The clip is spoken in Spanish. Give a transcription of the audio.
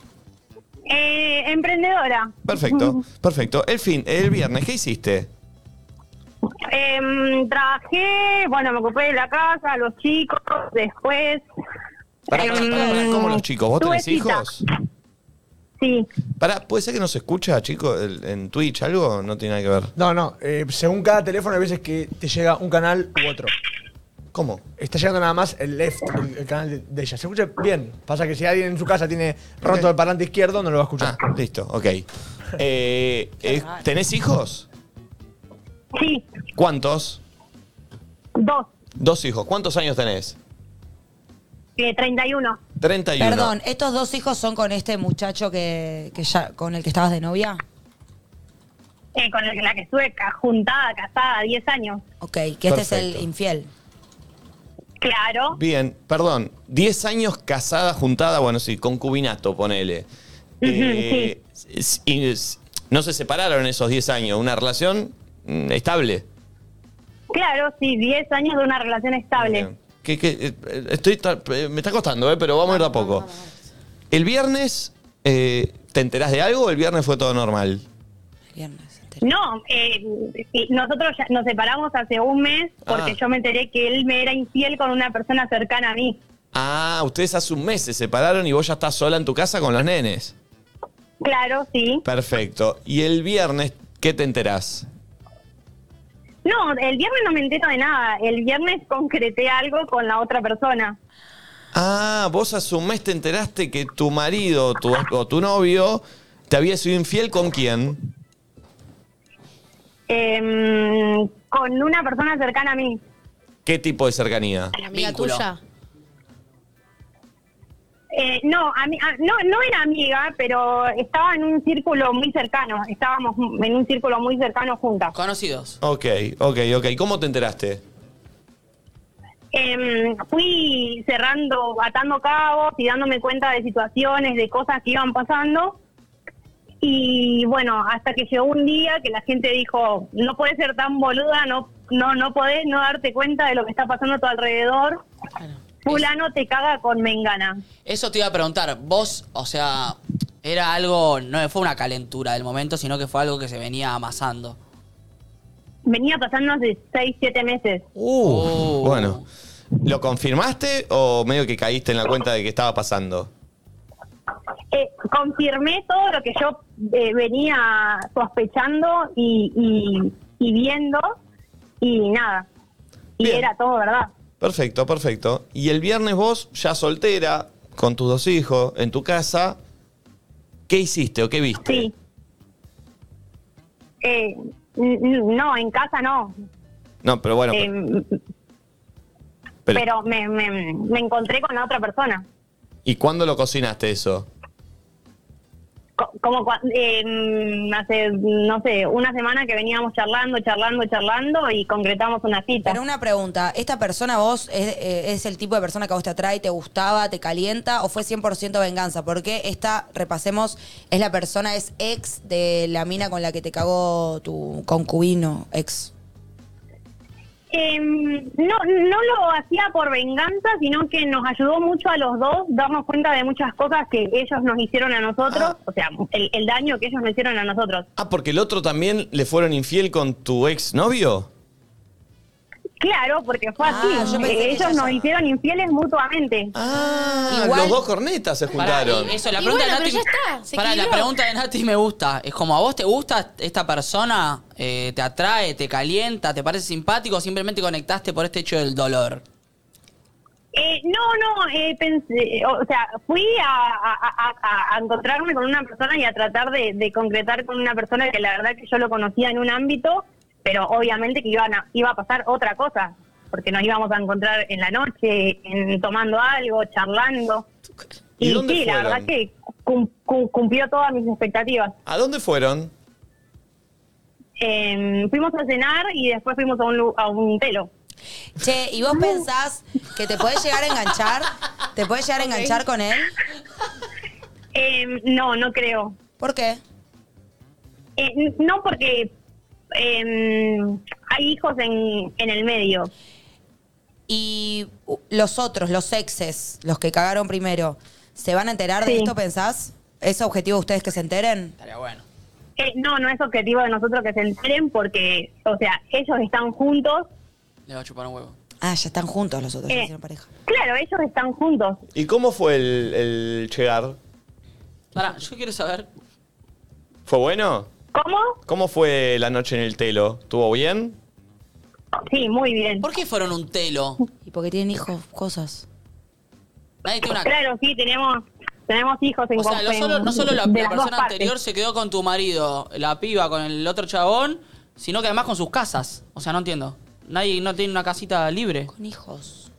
Eh, emprendedora. Perfecto, perfecto. El fin, el viernes, ¿qué hiciste? Em, trabajé, bueno, me ocupé de la casa, los chicos, después... Pará, pará, pará, pará. em, ¿Cómo los chicos? ¿Vos tuve tenés cita. hijos? Sí. Pará, ¿puede ser que no se escucha, chicos, el- en Twitch algo? No tiene nada que ver. No, no. eh, según cada teléfono hay veces que te llega un canal u otro. ¿Cómo? Está llegando nada más el left, el, el canal de, de ella. Se escucha bien. Pasa que si alguien en su casa tiene roto el parlante izquierdo, no lo va a escuchar. Listo, ok. Eh, eh, ¿Tenés hijos? Sí, ¿Cuántos? dos, Dos hijos. ¿Cuántos años tenés? eh, 31. 31. Perdón, ¿estos dos hijos son con este muchacho que, que ya, con el que estabas de novia? Eh, con el- la que estuve ca- juntada, casada, 10 años. Ok, que este es el Perfecto. infiel. Claro. Bien, perdón. 10 años casada, juntada, bueno, sí, concubinato, ponele. Eh, s- y s- no se separaron esos 10 años. Una relación mm, estable. Claro, sí, 10 años de una relación estable. Que, que, eh, eh, estoy tra- eh, me está costando, eh, pero vamos a ir de a poco. El viernes, eh, ¿te enterás de algo o el viernes fue todo normal? No, eh, y nosotros ya nos separamos hace un mes porque Ah. yo me enteré que él me era infiel con una persona cercana a mí. Ah, ustedes hace un mes se separaron y vos ya estás sola en tu casa con los nenes. Claro, sí. Perfecto. Y el viernes, ¿qué te enterás? No, el viernes no me entero de nada. El viernes concreté algo con la otra persona. Ah, vos hace un mes te enteraste que tu marido tu- o tu novio te había sido infiel con quién? Em, con una persona cercana a mí. ¿Qué tipo de cercanía? La amiga tuya. Eh, no, a mí- a- no, no era amiga, pero estaba en un círculo muy cercano. Estábamos en un círculo muy cercano juntas. Conocidos. Ok, ok, ok. ¿Cómo te enteraste? Em, fui cerrando, atando cabos y dándome cuenta de situaciones, de cosas que iban pasando. Y bueno, hasta que llegó un día que la gente dijo, no puedes ser tan boluda, no, no, no podés no darte cuenta de lo que está pasando a tu alrededor. Fulano te caga con mengana. Eso te iba a preguntar, vos, o sea, era algo, no fue una calentura del momento, sino que fue algo que se venía amasando. Venía pasando hace 6, 7 meses. Uh, Bueno, ¿lo confirmaste o medio que caíste en la cuenta de que estaba pasando? Eh, confirmé todo lo que yo eh, venía sospechando y, y- y viendo y nada. Y era todo verdad. Perfecto, perfecto. Y el viernes vos, ya soltera, con tus dos hijos, en tu casa, ¿qué hiciste o qué viste? Sí. Eh, n- n- no, en casa no. No, pero bueno. Eh, Em, pero- pero me, me- me encontré con la otra persona. ¿Y cuándo lo cocinaste eso? Co- Como cua- eh, hace, no sé, una semana que veníamos charlando, charlando, charlando y concretamos una cita. Pero una pregunta, ¿esta persona vos es, eh, es el tipo de persona que a vos te atrae, te gustaba, te calienta o fue 100% venganza? Porque esta, repasemos, es la persona, es ex de la mina con la que te cagó tu concubino, ex. Eh, no, no lo hacía por venganza, sino que nos ayudó mucho a los dos darnos cuenta de muchas cosas que ellos nos hicieron a Ah. nosotros, o sea, el, el daño que ellos nos hicieron a nosotros. Ah, porque el otro también le fueron infiel con tu ex novio. Claro, porque fue así. Ah, yo pensé que Eh, ya ellos nos se- hicieron infieles mutuamente. Ah, los dos cornetas se juntaron. Pará, y eso, la Y pregunta bueno, de Nati. pero ya Ah, está, se Pará, la equilibró. pregunta de Nati me gusta. Es como, ¿a vos te gusta esta persona? Eh, ¿Te atrae? ¿Te calienta? ¿Te parece simpático? o simplemente conectaste por este hecho del dolor? Eh, no, no, eh, pensé- o sea, fui a, a- a- a- a encontrarme con una persona y a tratar de, de concretar con una persona que la verdad que yo lo conocía en un ámbito, pero obviamente que iban a- iba a pasar otra cosa, porque nos íbamos a encontrar en la noche, en, tomando algo, charlando. ¿Y Y, dónde sí, la fueron? verdad que cum- cum- cumplió todas mis expectativas. ¿A dónde fueron? Eh, fuimos a cenar y después fuimos a un, lu- a un telo. Che, ¿y vos pensás que te podés llegar a enganchar? ¿Te podés llegar a enganchar con él? Eh, no, no creo. ¿Por qué? Eh, n- no, porque eh, hay hijos en, en el medio. Y uh, los otros, los exes, los que cagaron primero, ¿se van a enterar de Sí. esto, pensás? ¿Es objetivo de ustedes que se enteren? Eh, no, no es objetivo de nosotros que se enteren porque, o sea, ellos están juntos. Le va a chupar un huevo. Ah, ya están juntos los otros. eh, claro, ellos están juntos. ¿Y cómo fue el, el llegar? Pará, yo quiero saber. ¿Fue bueno? ¿Cómo? ¿Cómo fue la noche en el telo? ¿Estuvo bien? Sí, muy bien. ¿Por qué fueron un telo? Y porque tienen hijos, cosas. Claro, sí, tenemos tenemos hijos en O sea, no en- solo, no solo la, de la las dos persona partes. anterior se quedó con tu marido, la piba con el otro chabón, sino que además con sus casas. O sea, no entiendo. Nadie no tiene una casita libre. Con hijos.